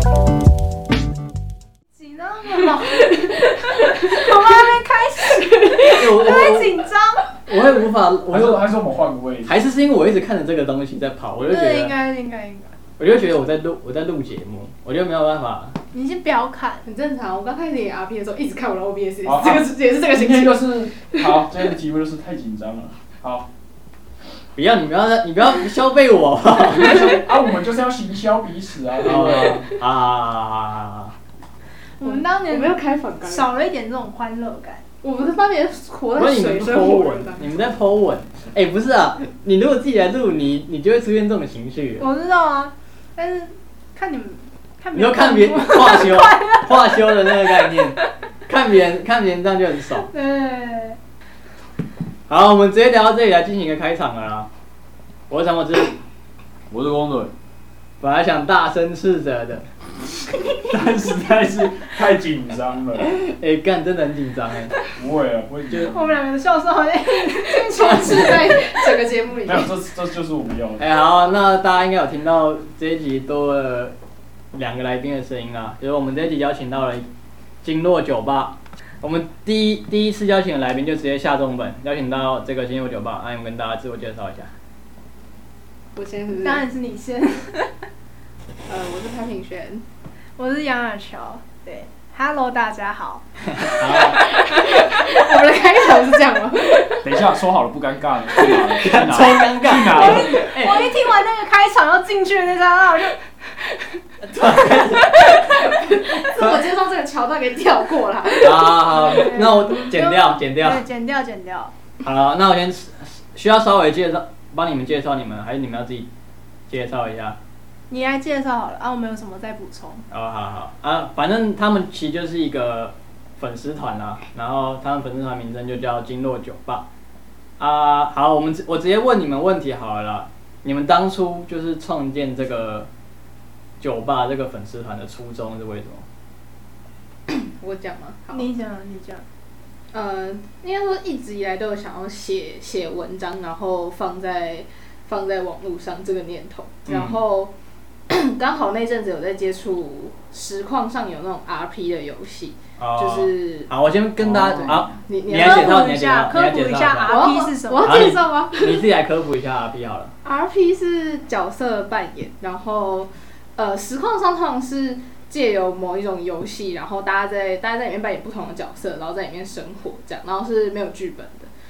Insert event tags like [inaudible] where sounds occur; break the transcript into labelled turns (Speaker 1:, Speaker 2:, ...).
Speaker 1: 还没开始，
Speaker 2: 哎我
Speaker 1: 我会
Speaker 2: 我
Speaker 1: 紧张。
Speaker 2: 我会无法，我
Speaker 3: 还是
Speaker 2: 会
Speaker 3: 还是我们换个位置？
Speaker 2: 还是是因为我一直看着这个东西在跑，我就觉
Speaker 1: 对，应
Speaker 2: 得
Speaker 1: 该应该应该。
Speaker 2: 我就觉得我在录我在录节目，我就没有办法。
Speaker 1: 你是表砍，
Speaker 4: 很正常。我刚开始演 RP 的时候，一直看我的 OBS，
Speaker 3: 好
Speaker 4: 这个是也是这个
Speaker 3: 今
Speaker 4: 心
Speaker 3: 天
Speaker 4: 情。
Speaker 3: 就是好，今天的题目就是太紧张了。好，
Speaker 2: 不要，你不要，你不要消费
Speaker 3: [laughs]
Speaker 2: 我。啊
Speaker 3: 我们就是啊，我们就是要行销彼此 [laughs] 啊，对不对？
Speaker 2: 啊！
Speaker 1: 我们当
Speaker 4: 我
Speaker 1: 年
Speaker 4: 没有开反刚，
Speaker 1: 少了一点这种欢乐感。
Speaker 4: 我们的方面活
Speaker 2: [laughs] 我说
Speaker 4: 在
Speaker 2: 你
Speaker 4: 水
Speaker 2: 们
Speaker 4: 深
Speaker 2: Po
Speaker 4: 火
Speaker 2: 文
Speaker 4: 热当，中。
Speaker 2: 你们在 Po 文。哎，不是啊，你如果自己来录，你你就会出现这种情绪。
Speaker 1: 我知道啊，但是看你们，看
Speaker 2: 你就看别人
Speaker 1: 人，
Speaker 2: 化修，化修的那个概念，看别人看别人这样就很爽。
Speaker 1: 对，
Speaker 2: 好，我们直接聊到这里来进行一个开场了啦。我是陈柏芝，
Speaker 3: 我是公准，
Speaker 2: 本来想大声斥责的，
Speaker 3: 但实在是太紧张 [laughs] 了。
Speaker 2: 哎、干真的很紧张哎。
Speaker 3: 不会啊，不会紧
Speaker 1: 我
Speaker 3: 张。
Speaker 1: 们两个的笑声好像听出
Speaker 4: 充斥在整个节目里
Speaker 3: 没有，
Speaker 4: 面。
Speaker 3: 这这就是我们要的。
Speaker 2: 哎、好，那大家应该有听到这一集多了两个来宾的声音啦，就是我们这一集邀请到了经络酒吧。我们第一第一次邀请的来宾就直接下重本，邀请到这个经络酒吧，哎、啊，我们跟大家自我介绍一下。
Speaker 4: 我现在是，
Speaker 1: 当然是你先。
Speaker 4: 呃， [laughs] 我是潘品轩，
Speaker 1: 我是杨尔乔，对，Hello，大家好。
Speaker 3: 哎
Speaker 2: 好，
Speaker 4: 我们的开场是这样吗？
Speaker 3: 等一下，说好了不尴尬了，去哪了？去哪
Speaker 2: 超
Speaker 3: 了？
Speaker 2: 尴尬。
Speaker 3: 去哪了？
Speaker 2: 哎、
Speaker 1: 我一听完那个开场要进去的那刹那，我就
Speaker 4: [laughs] 自我介绍这个桥段给跳过啦。
Speaker 2: 好好好， [laughs] 那我剪掉，剪掉。
Speaker 1: 对，剪掉，剪掉。
Speaker 2: 好了，那我先需要稍微介绍，帮你们介绍你们，还是你们要自己介绍一下？
Speaker 1: 你来介绍好了啊，我们有什么再补充？
Speaker 2: 哦，好好啊，反正他们其实就是一个粉丝团啦，然后他们粉丝团名称就叫经络酒吧。啊，好，我们直我直接问你们问题好了啦，你们当初就是创建这个酒吧这个粉丝团的初衷是为什么？
Speaker 4: 我讲吗？好。
Speaker 1: 你讲，你讲。
Speaker 4: 呃，应该说一直以来都有想要写写文章，然后放在放在网络上这个念头。
Speaker 2: 嗯
Speaker 4: 然后 [coughs] 刚、好那阵子有在接触实况上有那种 RP 的游戏，
Speaker 2: 哦
Speaker 4: 就是
Speaker 2: 好，我先跟大家
Speaker 3: 哦
Speaker 2: 好，
Speaker 4: 你你
Speaker 2: 你来
Speaker 4: 要
Speaker 2: 介绍
Speaker 1: 科普一下，科
Speaker 2: 你来介绍
Speaker 1: 普一下
Speaker 2: 你来介绍
Speaker 4: 我要
Speaker 1: RP 是什
Speaker 4: 我
Speaker 1: 么？
Speaker 4: 要介绍吗
Speaker 2: 你自己来科普一下 RP 好了。
Speaker 4: ？RP 是角色扮演，然后呃实况上通常是借由某一种游戏，然后大家在大家在里面扮演不同的角色，然后在里面生活这样，然后是没有剧本的。